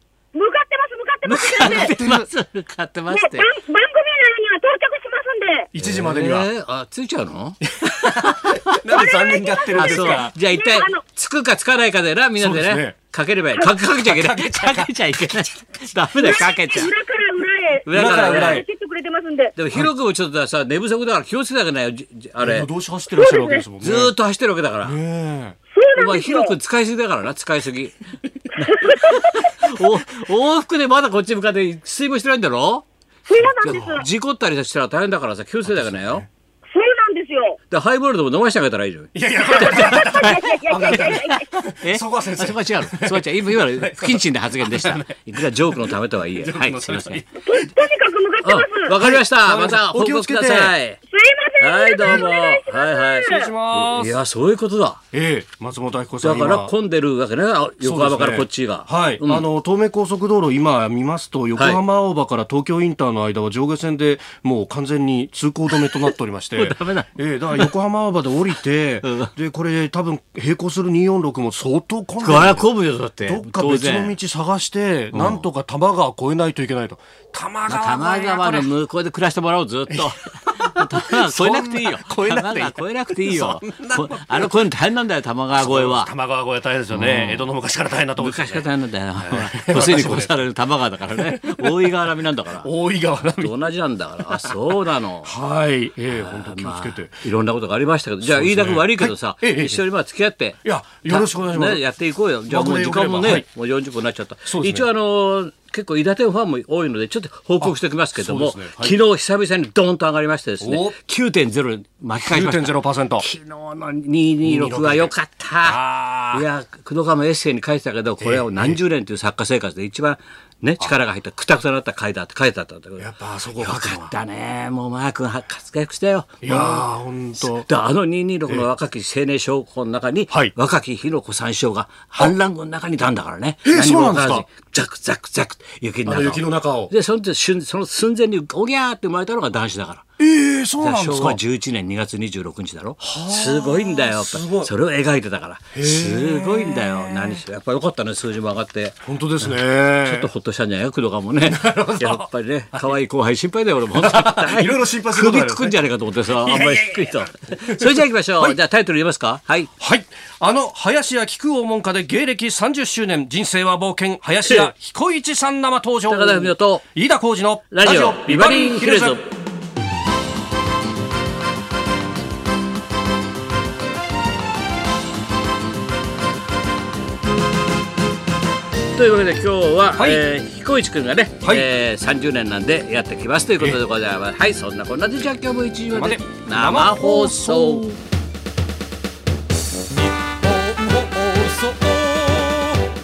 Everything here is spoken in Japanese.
向かってます、向かってます。買っね、てます、買ってま番すって。番組内には到着しますんで。 1時までには、えーあ、ついちゃうの。なんで残念がってるんあ、ですそう。かじゃ、一体ねあの、つくかつかないかでな、みんなでそうですねね。かければいい。か、かけちゃいけない。かけちゃいけない。ダメだよ、かけちゃう。裏から裏へ。裏から裏へ切ってくれてますんで。でも、広くもちょっとさ、寝不足だから、気をつけなきゃいけないよじじ。あれ今。どうし走ってらっしゃるわけですもんねずーっと走ってるわけだから。ええそうおなん前ですよ。広く使いすぎだからな使いすぎ お往復でまだこっち向かって一睡もしてないんだろそうなんです。そうなん事故ったりしたら大変だからさ気をつけなきゃいけないよですよ。でハイボールでも飲ましてあげたらいいじゃんいやいやこれいやいやいやいやいやいやいや えそこは先生あそこは違うのそこは違う今今 の不謹慎な発言でしたいくらジョークのためとはいえョはークいのすたいめまとせんはいえとにかく向かってます。うんわかりました、はいまた報お気を告つくけてださいすいません。はいどうもおは願いいしはいます失礼しいやそういうことだええ松本明子さだんから今混んでるわけねあ横浜からこっちが、そうですねはい、うんあの東名高速道路今見ますと横浜青葉から東京インターの間は上下線でもう完全に通行止めとなっておりまして うダメだええだから横浜青葉で降り て、んでこれ多分並行する246も相当混んでガラるコブよだってどっか当別然の道探して、なんとか多摩川越えないといけないと多摩まあ、川玉越えな川これの向こうで暮らしてもらおうずっと 玉川超えなくていいよ。そんな超えな玉くていい川超えなくていい よ。こあの声の大変なんだよ、 玉川声は。玉川越え大変ですよね。江戸の昔から大変だと思うんで昔すからよね。大変なんだよな。都市に殺される玉川だから ね。大井川並みなんだから。大井川並み。同じなんだから。あ、そうなの。はい。ええ、本当気をつけてま。あいろんなことがありましたけど、じゃあ、そうで飯すね田君悪いけどさ、はいええええ一緒にまあ付き合って。いやよろしくお願いしますね、やっていこうよ。じゃあ、もう時間もね、番組でよければはいもう40分になっちゃった。そうですね一応、あのー結構、飯田店ファンも多いので、ちょっと報告しておきますけども、あそうですねはい昨日久々にドーンと上がりましてですねお、 9.0巻き返しました。 9.0%。昨日の226は良かっあた。ーいや、工藤川もエッセイに書いてたけど、これを何十年という作家生活で一番ね、力が入った、くたくたになった回だって書いてあったんだけど。やよっぱあそこか勝つのっは。たね。もうマー君は活躍したよ。いやー、本当。であの226の若き青年将校の中に、はい若き日の子三将が反乱軍の中にいたんだからね。えそうなんですか何も分らずにザクザクザク雪のあ中のを雪の中を。でその時瞬その寸前におぎゃーって生まれたのが男子だから。ええ、そうなんです昭和か。 11年2月26日だろすごいんだよやっぱりすごいそれを描いてたからすごいんだよ何しろやっぱよかったね数字も上がって本当ですね。ちょっとほっとしたんじゃないか工藤がも ねやっぱりね可愛い後輩心配だよ俺も本当にいろいろ心配するこ首 とがあるくくんじゃないかと思ってさあんまり低いとそれじゃあ行きましょう、じゃあタイトル言いますかはいはい。あの、林家木久扇門下で芸歴30周年、人生は冒険、林家彦一さん生登場。高田文夫と飯田浩二のラジオビバリーヒルズというわけで今日は、はいえー彦一君がね、はいえー30年なんでやってきますということでございますはいそんなこんなでじゃあ今日も1時までまで生放送日本放送